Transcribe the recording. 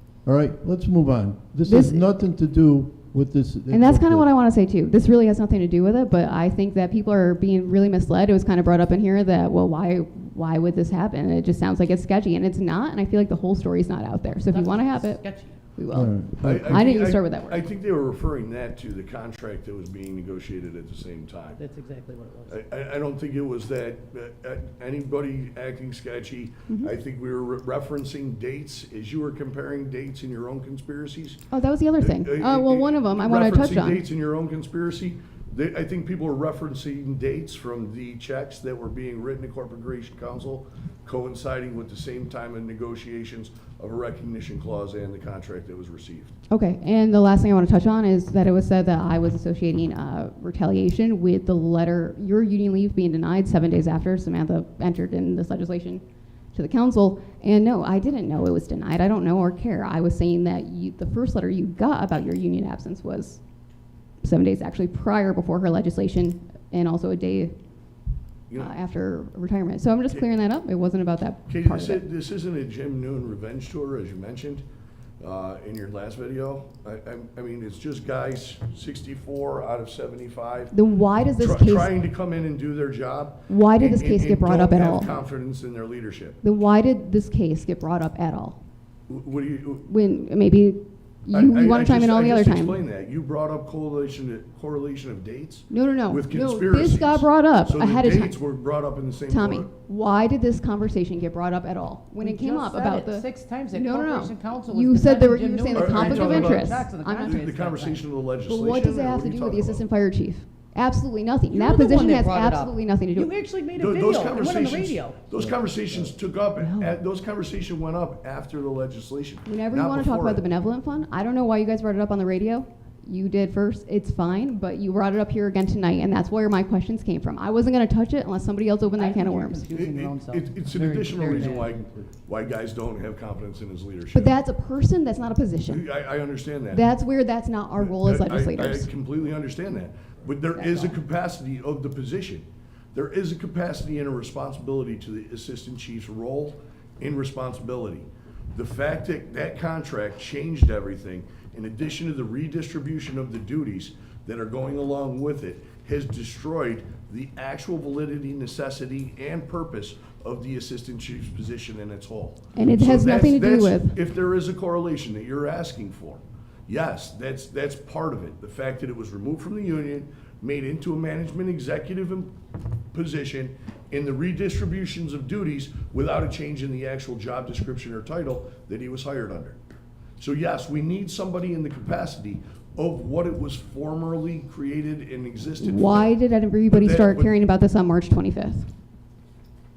All right, let's move on. This This- has nothing to do with this. and that's kind of what I want to say too. This really has nothing to do with it, but I think that people are being really misled. It was kind of brought up in here that, well, why, why would this happen? And it just sounds like it's sketchy, and it's not, and I feel like the whole story's not out there. So if you want to have it, Sketchy. we All will. right, I- but- Hmm. I didn't think- start with that word. I think they were referring that to the contract that was being negotiated at the same time. That's exactly what it was. I- I, I don't think it was that, uh, uh, anybody acting sketchy. Mm-hmm. I think we were re- referencing dates, as you were comparing dates in your own conspiracies. Oh, that was the other thing. Uh, uh, Uh, well, one of them I want to touch Referencing dates on. in your own conspiracy, they, I think people are referencing dates from the checks that were being written to Corporate Creation Council coinciding with the same time in negotiations of a recognition clause and the contract that was received. Okay, and the last thing I want to touch on is that it was said that I was associating uh, retaliation with the letter, your union leave being denied seven days after Samantha entered in this legislation to the council. And no, I didn't know it was denied. I don't know or care. I was saying that you, the first letter you got about your union absence was seven days actually prior before her legislation and also a day You uh, know, after retirement. So I'm just Okay. clearing that up. It wasn't about that Katie, part this, of it. i- this isn't a Jim Noon revenge tour, as you mentioned, uh, in your last video. I, I, I mean, it's just guys sixty-four out of seventy-five. Then why does this try- case? Trying to come in and do their job. Why did this and- case and- get and brought don't up at have all? Confidence in their leadership. Then why did this case get brought up at all? Wh- What do you? When maybe you, I- I- you want I to chime in just- all I the other just time. Explain that. You brought up correlation, correlation of dates No, no, no. with no, conspiracies. this got brought up So the Uh, ahead of time. dates were brought up in the same Tommy, order. why did this conversation get brought up at all when We it came just up said about it the Six times that No, no, no. Corporation Council was. You said there were- defending you were Jim saying the Newman. conflict of Are you talking about interest. facts of the I'm not- contract The the at that time? conversation of the But legislation. what does it or have what to are you do with the talking assistant about? fire chief? Absolutely nothing. You're that the one position that has brought it up. absolutely nothing to do. You actually made a Tho- Those video, it went on the conversations, radio. those conversations took up, at- those conversation went up after the legislation. Whenever you not want to talk before about the it. benevolent fund, I don't know why you guys brought it up on the radio. You did first. It's fine, but you brought it up here again tonight, and that's where my questions came from. I wasn't going to touch it unless somebody else opened I that can of think you're worms. confusing your own It- self. it- It's an Very- additional very reason bad. why, why guys don't have confidence in his leadership. But that's a person. That's not a position. I, I understand that. That's where that's not our role as I- I- legislators. I completely understand that, but there is a capacity of the position. There is a capacity and a responsibility to the assistant chief's role and responsibility. The fact that that contract changed everything, in addition to the redistribution of the duties that are going along with it, has destroyed the actual validity, necessity, and purpose of the assistant chief's position in its whole. And it So has that's- nothing to do that's- with- if there is a correlation that you're asking for, yes, that's, that's part of it. The fact that it was removed from the union, made into a management executive em- position, in the redistributions of duties without a change in the actual job description or title that he was hired under. So yes, we need somebody in the capacity of what it was formerly created and existed for. Why did everybody But that- start but- caring about this on March 25th?